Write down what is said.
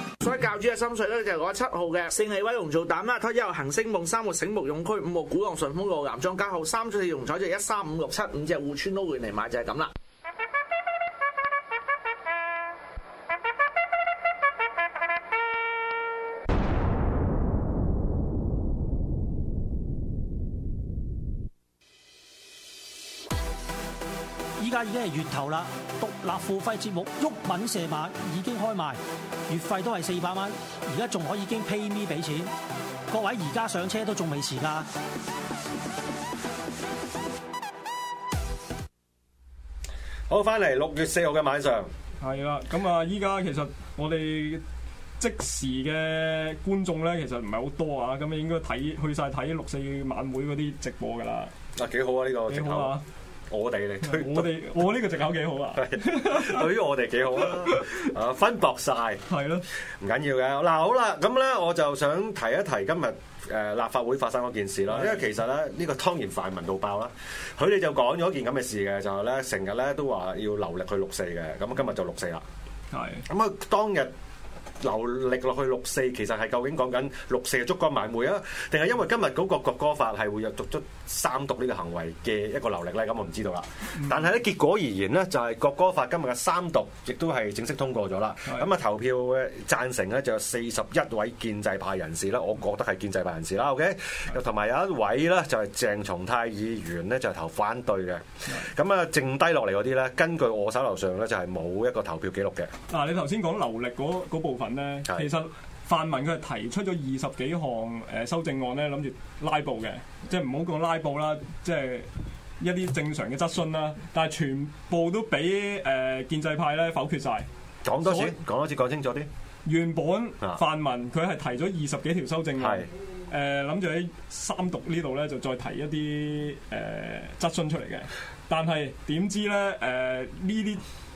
所以教主嘅心水咧就係嗰七號嘅勝利威龍做膽啦，推一號恒星夢，三號醒目勇區，五號古浪順風，六號南莊家號，三出四容彩就一三五六七五隻互村撈完嚟買就係咁啦。依家已經係月頭啦，獨立付費節目《鬱敏射馬》已經開賣，月費都係四百蚊，而家仲可以經 pay me 俾錢。各位而家上車都仲未遲㗎。好，翻嚟六月四號嘅晚上，係啦，咁啊，依家其實我哋即時嘅觀眾咧，其實唔係好多啊，咁應該睇去晒睇六四晚會嗰啲直播噶啦，啊幾好啊呢個幾藉好口啊！，我哋嚟推，我哋我呢個藉口幾好啊， 對於我哋幾好啊！啊分薄晒。係咯，唔緊要嘅。嗱好啦，咁咧我就想提一提今日。誒立法會發生嗰件事啦，嗯因為其實咧呢個當然泛民到爆啦，佢哋就講咗件咁嘅事嘅，就係咧成日咧都話要留力去六四嘅，咁今日就六四啦。係咁啊，當日流力落去六四，其實係究竟講緊六四嘅燭光晚會啊，定係因為今日嗰個國歌法係會有作出三讀呢個行為嘅一個流力咧？咁我唔知道啦。但係咧結果而言呢，就係、國歌法今日嘅三讀，亦都係正式通過咗啦。係咁啊，投票嘅贊成咧就有四十一位建制派人士啦，我覺得係建制派人士啦。OK，又同埋有一位咧就係鄭松泰議員咧就係投反對嘅。咁啊，剩低落嚟嗰啲咧，根據我手頭上咧就係冇一個投票記錄嘅。嗱，啊你頭先講流力嗰嗰部分咧，係其實泛民佢係提出咗二十幾項誒修正案咧，諗住拉布嘅，即係唔好講拉布啦，即係一啲正常嘅質詢啦，但係全部都俾誒建制派咧否決晒。講多次所以，講多次，講清楚啲。原本啊泛民佢係提咗二十幾條修正案係，誒諗住喺三讀呢度咧就再提一啲誒、呃、質詢出嚟嘅，但係點知咧誒呢啲